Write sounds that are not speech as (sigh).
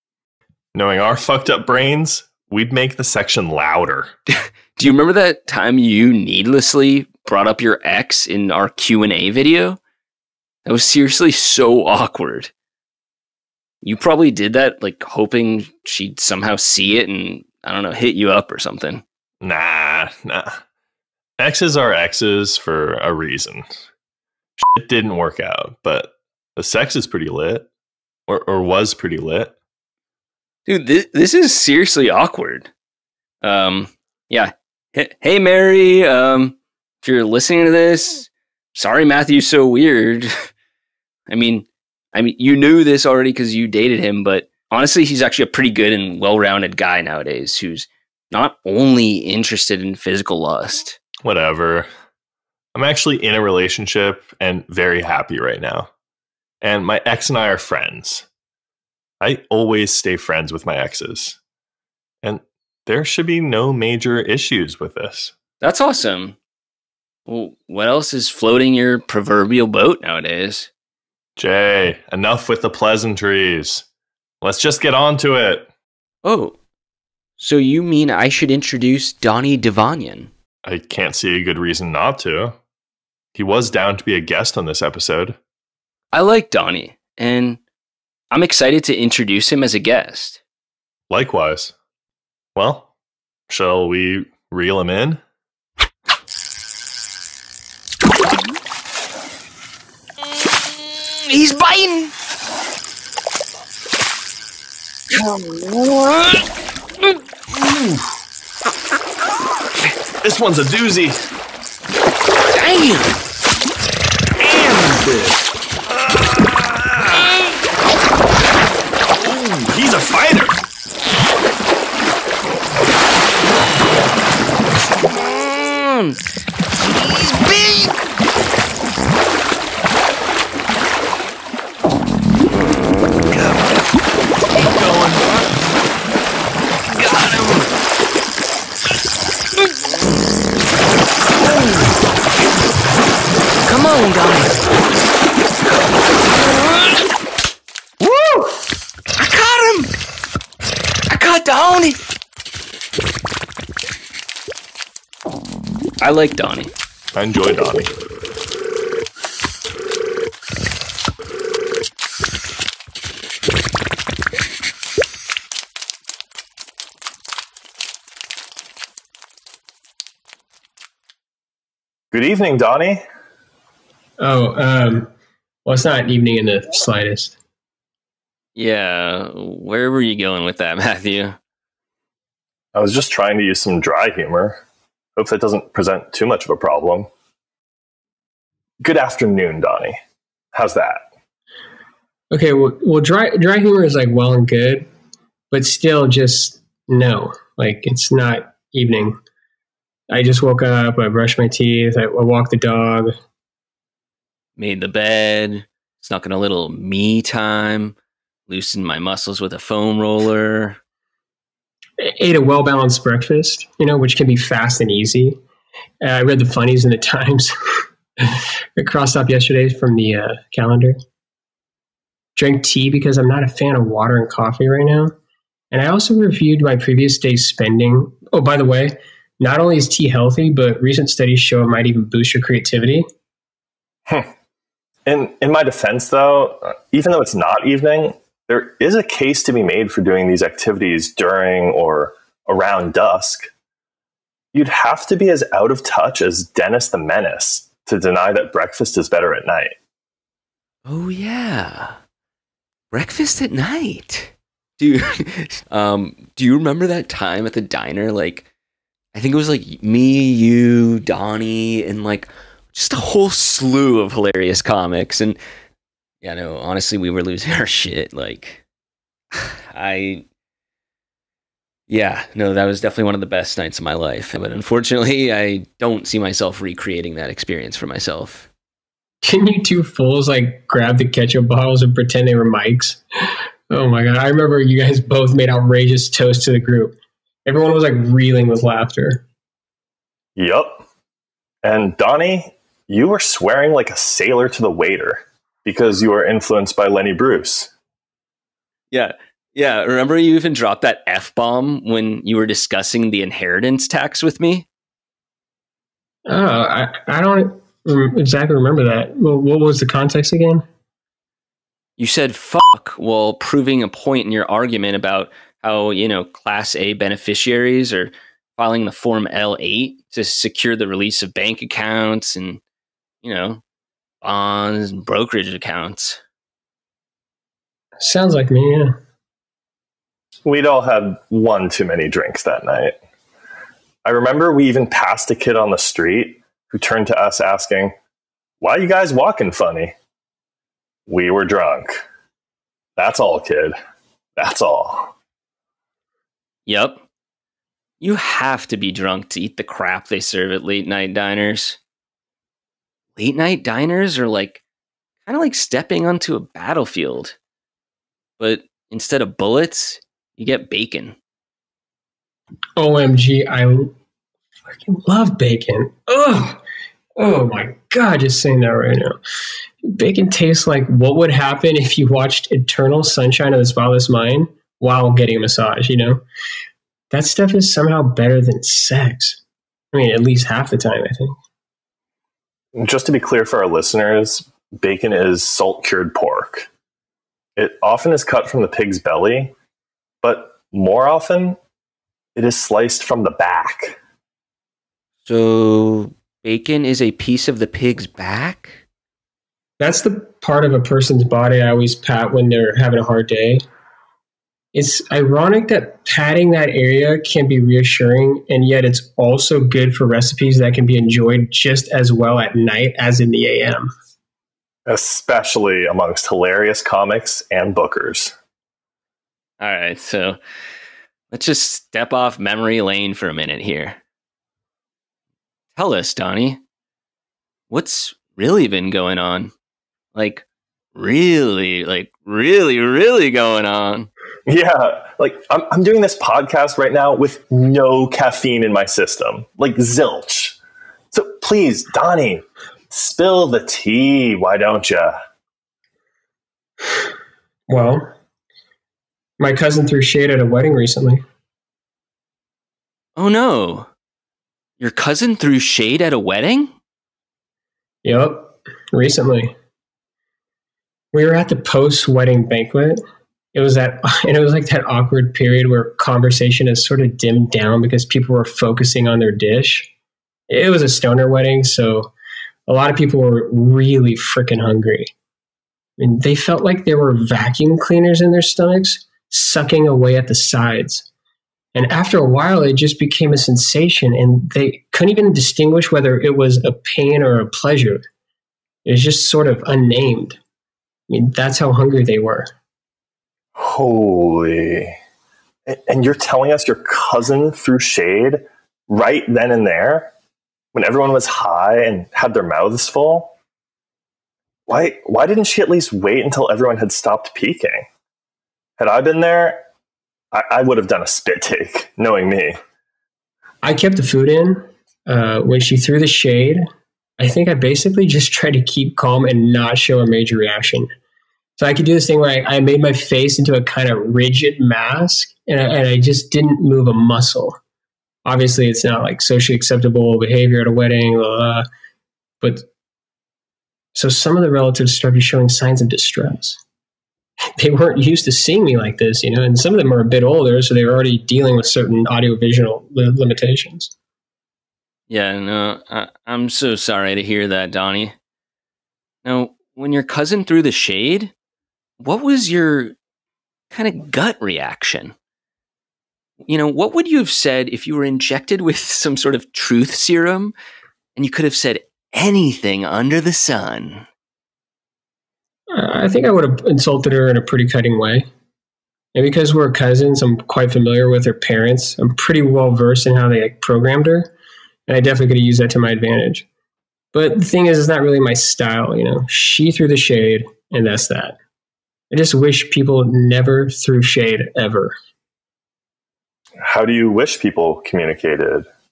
Knowing our fucked up brains, we'd make the section louder. (laughs) Do you remember that time you needlessly brought up your ex in our Q&A video? That was seriously so awkward. You probably did that like hoping she'd somehow see it and I don't know, hit you up or something. Nah, nah. Exes are exes for a reason. It didn't work out, but the sex is pretty lit or or was pretty lit. Dude, this, this is seriously awkward. Um, yeah. Hey, Mary. Um, if you're listening to this, sorry, Matthew's so weird. (laughs) I mean, I mean, you knew this already because you dated him, but honestly, he's actually a pretty good and well-rounded guy nowadays who's not only interested in physical lust. Whatever. I'm actually in a relationship and very happy right now. And my ex and I are friends. I always stay friends with my exes. And there should be no major issues with this. That's awesome. Well, what else is floating your proverbial boat nowadays? Jay, enough with the pleasantries. Let's just get on to it. Oh, so you mean I should introduce Donny Divanian? I can't see a good reason not to. He was down to be a guest on this episode. I like Donny, and I'm excited to introduce him as a guest. Likewise. Well, shall we reel him in? Mm, he's biting! This one's a doozy. Damn! Damn this. Ooh, he's a fighter. Mm. He's big! I like Donny. I enjoy Donny. Good evening, Donny. Oh, um, well, it's not evening in the slightest. Yeah, where were you going with that, (laughs) Matthew? I was just trying to use some dry humor. Hope that doesn't present too much of a problem. Good afternoon, Donny. How's that? Okay, well, well, dry dry humor is like well and good, but still, just no. Like it's not evening. I just woke up. I brushed my teeth. I, I walked the dog. Made the bed, snuck in a little me time, loosened my muscles with a foam roller. Ate a well balanced breakfast. You know, which can be fast and easy. Uh, I read the funnies in the (laughs) Times. I crossed off yesterday from the uh, calendar. Drank tea because I'm not a fan of water and coffee right now. And I also reviewed my previous day's spending. Oh, by the way, not only is tea healthy, but recent studies show it might even boost your creativity. In in my defense, though, uh, even though it's not evening, there is a case to be made for doing these activities during or around dusk. You'd have to be as out of touch as Dennis the Menace to deny that breakfast is better at night. Oh yeah. Breakfast at night. Dude, (laughs) um, do you remember that time at the diner? Like, I think it was like me, you, Donny, and like just a whole slew of hilarious comics. And yeah, no, honestly, we were losing (laughs) our shit. Like, I, yeah, no, that was definitely one of the best nights of my life. But unfortunately, I don't see myself recreating that experience for myself. Can you two fools like grab the ketchup bottles and pretend they were mics? Oh my god! I remember you guys both made outrageous toasts to the group. Everyone was like reeling with laughter. Yup. And Donny, you were swearing like a sailor to the waiter because you were influenced by Lenny Bruce. Yeah. Yeah. Remember you even dropped that F bomb when you were discussing the inheritance tax with me? Oh, I, I don't exactly remember that. Well, what was the context again? You said fuck while proving a point in your argument about how, you know, Class A beneficiaries are filing the Form L8 to secure the release of bank accounts and, you know, bonds and brokerage accounts. Sounds like me. Yeah. We'd all had one too many drinks that night. I remember we even passed a kid on the street who turned to us asking, Why you guys walking funny? We were drunk. That's all, kid. That's all. Yep. You have to be drunk to eat the crap they serve at late night diners. Late night diners are like kind of like stepping onto a battlefield. But instead of bullets, you get bacon. OMG, I fucking love bacon. Ugh. Oh my god, just saying that right now. Bacon tastes like what would happen if you watched Eternal Sunshine of the Spotless Mind while getting a massage, you know? That stuff is somehow better than sex. I mean, at least half the time, I think. Just to be clear for our listeners, bacon is salt cured pork. It often is cut from the pig's belly, but more often, it is sliced from the back. So, bacon is a piece of the pig's back? That's the part of a person's body I always pat when they're having a hard day. It's ironic that patting that area can be reassuring, and yet it's also good for recipes that can be enjoyed just as well at night as in the AM. Especially amongst hilarious comics and bookers. All right, so let's just step off memory lane for a minute here. Tell us, Donny, what's really been going on? Like, really, like, really, really going on? (laughs) Yeah, like I'm, I'm doing this podcast right now with no caffeine in my system, like zilch. So please, Donny, spill the tea. Why don't you? Well, my cousin threw shade at a wedding recently. Oh no. Your cousin threw shade at a wedding? Yep, recently. We were at the post wedding banquet. It was that, (laughs) and it was like that awkward period where conversation is sort of dimmed down because people were focusing on their dish. It was a stoner wedding, so a lot of people were really freaking hungry. Mean, they felt like there were vacuum cleaners in their stomachs sucking away at the sides. And after a while, it just became a sensation, and they couldn't even distinguish whether it was a pain or a pleasure. It was just sort of unnamed. I mean, that's how hungry they were. Holy. And you're telling us your cousin threw shade right then and there when everyone was high and had their mouths full? Why, why didn't she at least wait until everyone had stopped peeking? Had I been there, I, I would have done a spit take, knowing me. I kept the food in. Uh, when she threw the shade, I think I basically just tried to keep calm and not show a major reaction. So I could do this thing where I, I made my face into a kind of rigid mask and I, and I just didn't move a muscle. Obviously, it's not like socially acceptable behavior at a wedding, blah, blah, but so some of the relatives started showing signs of distress (laughs) they weren't used to seeing me like this, you know, and some of them are a bit older, so they were already dealing with certain audiovisual li- limitations. Yeah, no, I, I'm so sorry to hear that, Donny. Now, when your cousin threw the shade, what was your kind of gut reaction? You know, what would you have said if you were injected with (laughs) some sort of truth serum and you could have said anything under the sun? Uh, I think I would have insulted her in a pretty cutting way. And because we're cousins, I'm quite familiar with her parents. I'm pretty well versed in how they like, programmed her, and I definitely could have used that to my advantage. But the thing is, it's not really my style. You know, she threw the shade, and that's that. I just wish people never threw shade ever. How do you wish people communicated?